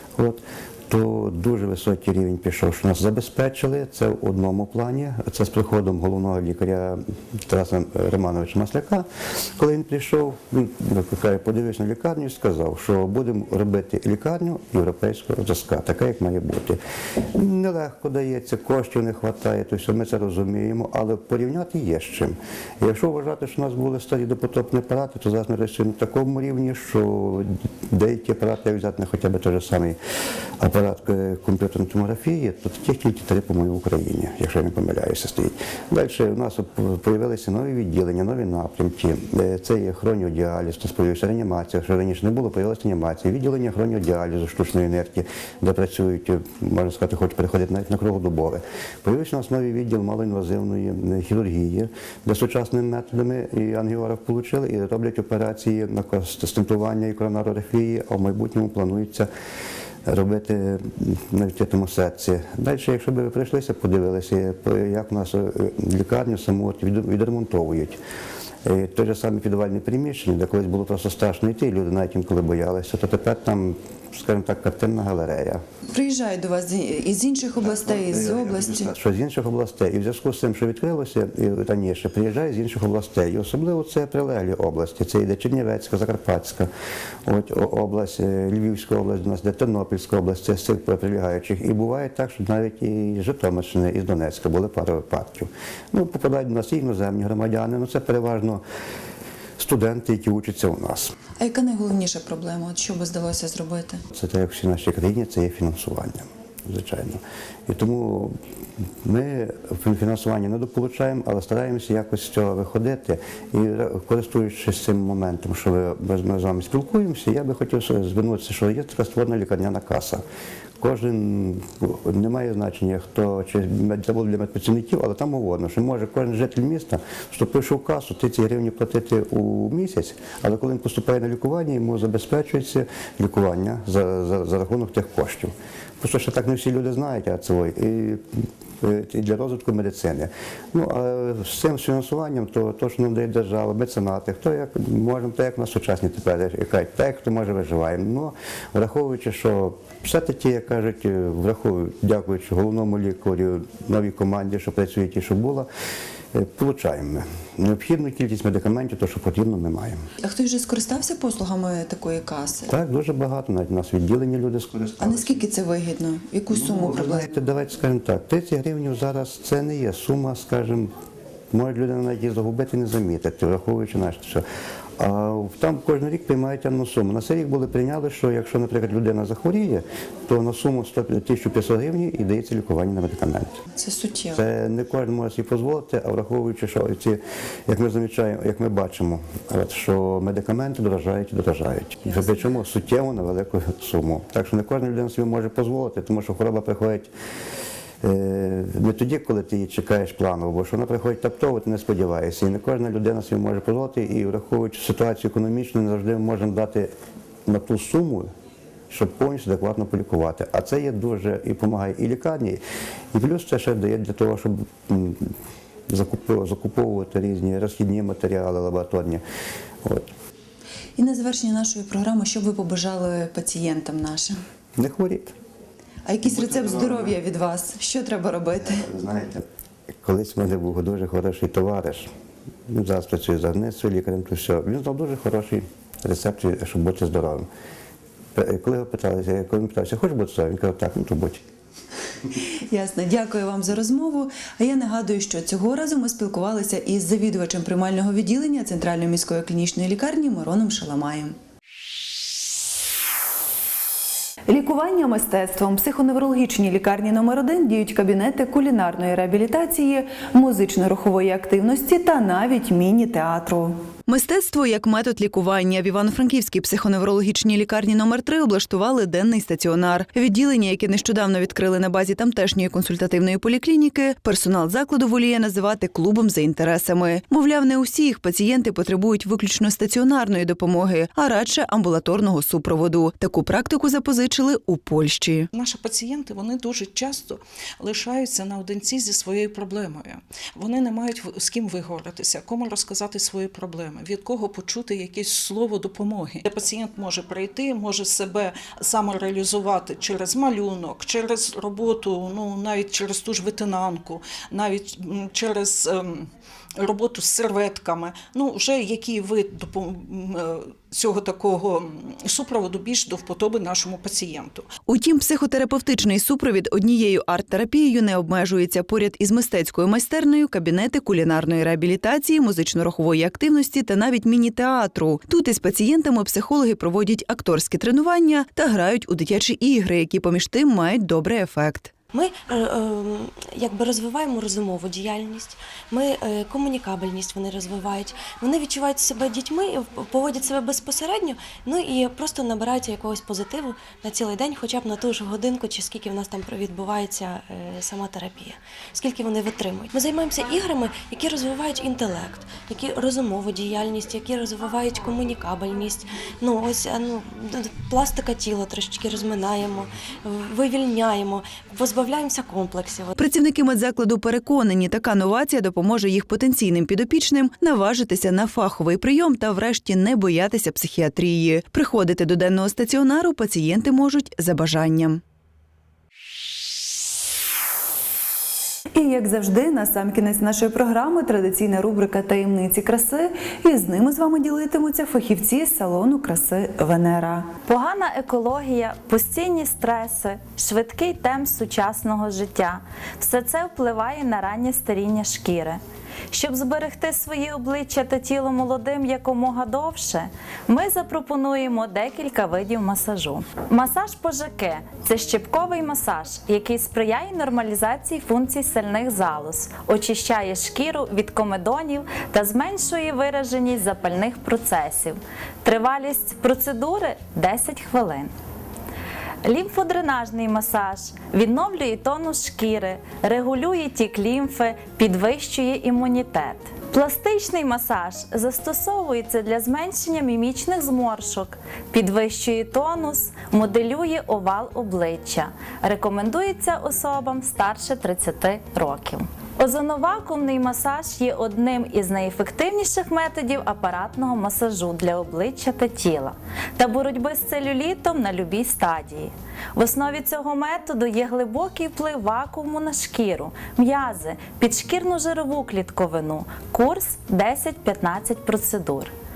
От. То дуже високий рівень пішов, що нас забезпечили. Це в одному плані. Це з приходом головного лікаря Тараса Романовича Масляка. Коли він прийшов, він подивився на лікарню і сказав, що будемо робити лікарню європейського зразка, така як має бути. Нелегко дається, коштів не вистачає, то все ми це розуміємо, але порівняти є з чим. Якщо вважати, що у нас були старі допотопні апарати, то зараз ми працюємо на такому рівні, що деякі апарати, взяти хоча б той же самий апарат е, комп'ютерної томографії, то таких тільки три, по-моєму, в Україні, якщо я не помиляюся, стоїть. Далі у нас з'явилися нові відділення, нові напрямки. Е, Це є хроніодіаліз, то з'явився реанімація, що раніше не було, появилася реанімація. Відділення хроніодіалізу, штучної енергії, де працюють, е, можна сказати, хоч переходять навіть на круглодобове. Появився у нас новий відділ малоінвазивної е, хірургії, де сучасними методами і ангіограф отримали і роблять операції на стентування і коронарографії, а в майбутньому планується робити на відкритому серці. Далі, якщо б ви прийшлися, подивилися, як у нас е, лікарню саму відремонтовують. Те же самий підвальне приміщення, де колись було просто страшно йти, люди навіть інколи боялися, то тепер там, скажімо так, картинна галерея. Приїжджають до вас із інших областей, з області. Що з інших областей. І в зв'язку з тим, що відкрилося і раніше, приїжджає з інших областей. І особливо це прилеглі області. Це йде Чернівецька, Закарпатська, от, область, е, Львівська область, у нас де Тернопільська область, це з цих прилягаючих. І буває так, що навіть і з Житомирщини, і з Донецька були пару випадків. Ну, попадають до нас і іноземні громадяни, ну це переважно студенти, які учаться у нас. А яка найголовніша проблема? От що би здалося зробити? Це так, як всі нашій країні, це є фінансування, звичайно. І тому ми фінансування не дополучаємо, але стараємося якось з цього виходити. І користуючись цим моментом, що ми з вами спілкуємося, я би хотів звернутися, що є така створена лікарняна каса. Кожен не має значення, хто чи це для медпрацівників, але там говорено, що може кожен житель міста, вступивши в касу, 30 гривень платити у місяць, але коли він поступає на лікування, йому забезпечується лікування за, за, за рахунок тих коштів. Просто ще так не всі люди знають, а це і, і для розвитку медицини. Ну а з цим фінансуванням, то, то що нам дає держава, меценати, хто як можемо, так як на сучасні тепер так як хто може виживаємо. Ну враховуючи, що все-таки, як кажуть, враховую, дякуючи головному лікарю, новій команді, що працює і що було, е, получаємо. Необхідну кількість медикаментів, то що потрібно, ми маємо. А хтось вже скористався послугами такої каси? Так, дуже багато, навіть у нас відділення люди А наскільки це вигідно? Яку суму Ну, приблизно? давайте скажемо так. 30 гривень зараз це не є сума, скажімо, може людина навіть її загубити не замітити, враховуючи наше все. А там кожен рік приймають одну суму. На цей рік були прийняли, що якщо, наприклад, людина захворіє, то на суму 100 1500 гривень і дається лікування на медикаменти. Це суттєво. Це не кожен може собі дозволити, а враховуючи, що ці, як ми замічаємо, як ми бачимо, що медикаменти дорожають і дорожають. Причому суттєво на велику суму. Так що не кожна людина собі може дозволити, тому що хвороба приходить. Е, Не тоді, коли ти її чекаєш планово, бо що вона приходить таптово, ти не сподіваєшся. І не кожна людина собі може дозволити, і враховуючи ситуацію економічну, не завжди ми можемо дати на ту суму, щоб повністю адекватно полікувати. А це є дуже і допомагає і лікарні, і плюс це ще дає для того, щоб закуповувати різні розхідні матеріали лабораторні. От. І на завершення нашої програми, що б ви побажали пацієнтам нашим? Не хворіти. А якийсь рецепт здоров'я від вас? Що треба робити? Знаєте, колись в мене був дуже хороший товариш. Він зараз працює за гницею, лікарем, то все. Він знав дуже хороший рецепт, щоб бути здоровим. Коли його питалися, коли він питався, хочеш бути здоровим? Він казав, так, ну то будь. Ясно, дякую вам за розмову. А я нагадую, що цього разу ми спілкувалися із завідувачем приймального відділення Центральної міської клінічної лікарні Мироном Шаламаєм. Лікування мистецтвом психоневрологічній лікарні номер 1 діють кабінети кулінарної реабілітації, музично-рухової активності та навіть міні-театру. Мистецтво як метод лікування в Івано-Франківській психоневрологічній лікарні номер 3 облаштували денний стаціонар. Відділення, яке нещодавно відкрили на базі тамтешньої консультативної поліклініки, персонал закладу воліє називати клубом за інтересами. Мовляв, не усі їх пацієнти потребують виключно стаціонарної допомоги, а радше амбулаторного супроводу. Таку практику запозичили у Польщі. Наші пацієнти вони дуже часто лишаються наодинці зі своєю проблемою. Вони не мають з ким виговоритися, кому розказати свої проблеми, від кого почути якесь слово допомоги. Де Пацієнт може прийти, може себе самореалізувати через малюнок, через роботу, ну навіть через ту ж витинанку, навіть через. Роботу з серветками, ну вже який вид допом- е, цього такого супроводу більш до вподоби нашому пацієнту. Утім, психотерапевтичний супровід однією арт-терапією не обмежується. Поряд із мистецькою майстернею кабінети кулінарної реабілітації, музично-рухової активності та навіть міні-театру. Тут із пацієнтами психологи проводять акторські тренування та грають у дитячі ігри, які поміж тим мають добрий ефект. Ми е, е, якби розвиваємо розумову діяльність, ми е, комунікабельність вони розвивають. Вони відчувають себе дітьми, поводять себе безпосередньо, ну і просто набираються якогось позитиву на цілий день, хоча б на ту ж годинку, чи скільки в нас там відбувається сама терапія, скільки вони витримують. Ми займаємося іграми, які розвивають інтелект, які розумову діяльність, які розвивають комунікабельність. Ну ось ну, пластика тіла трошечки розминаємо, вивільняємо, позбавляємося комплексів. Працівники медзакладу переконані, така новація допоможе їх потенційним підопічним наважитися на фаховий прийом та, врешті, не боятися психіатрії. Приходити до денного стаціонару пацієнти можуть за бажанням. І як завжди, на сам кінець нашої програми традиційна рубрика таємниці краси. І з ними з вами ділитимуться фахівці салону краси Венера. Погана екологія, постійні стреси, швидкий темп сучасного життя все це впливає на раннє старіння шкіри. Щоб зберегти свої обличчя та тіло молодим якомога довше, ми запропонуємо декілька видів масажу. Масаж пожаки це щепковий масаж, який сприяє нормалізації функцій сальних залоз, очищає шкіру від комедонів та зменшує вираженість запальних процесів. Тривалість процедури 10 хвилин. Лімфодренажний масаж відновлює тонус шкіри, регулює тік лімфи, підвищує імунітет. Пластичний масаж застосовується для зменшення мімічних зморшок, підвищує тонус, моделює овал обличчя. Рекомендується особам старше 30 років. Озоновакуумний масаж є одним із найефективніших методів апаратного масажу для обличчя та тіла та боротьби з целюлітом на любій стадії. В основі цього методу є глибокий вплив вакууму на шкіру, м'язи, підшкірну жирову клітковину, курс 10-15 процедур.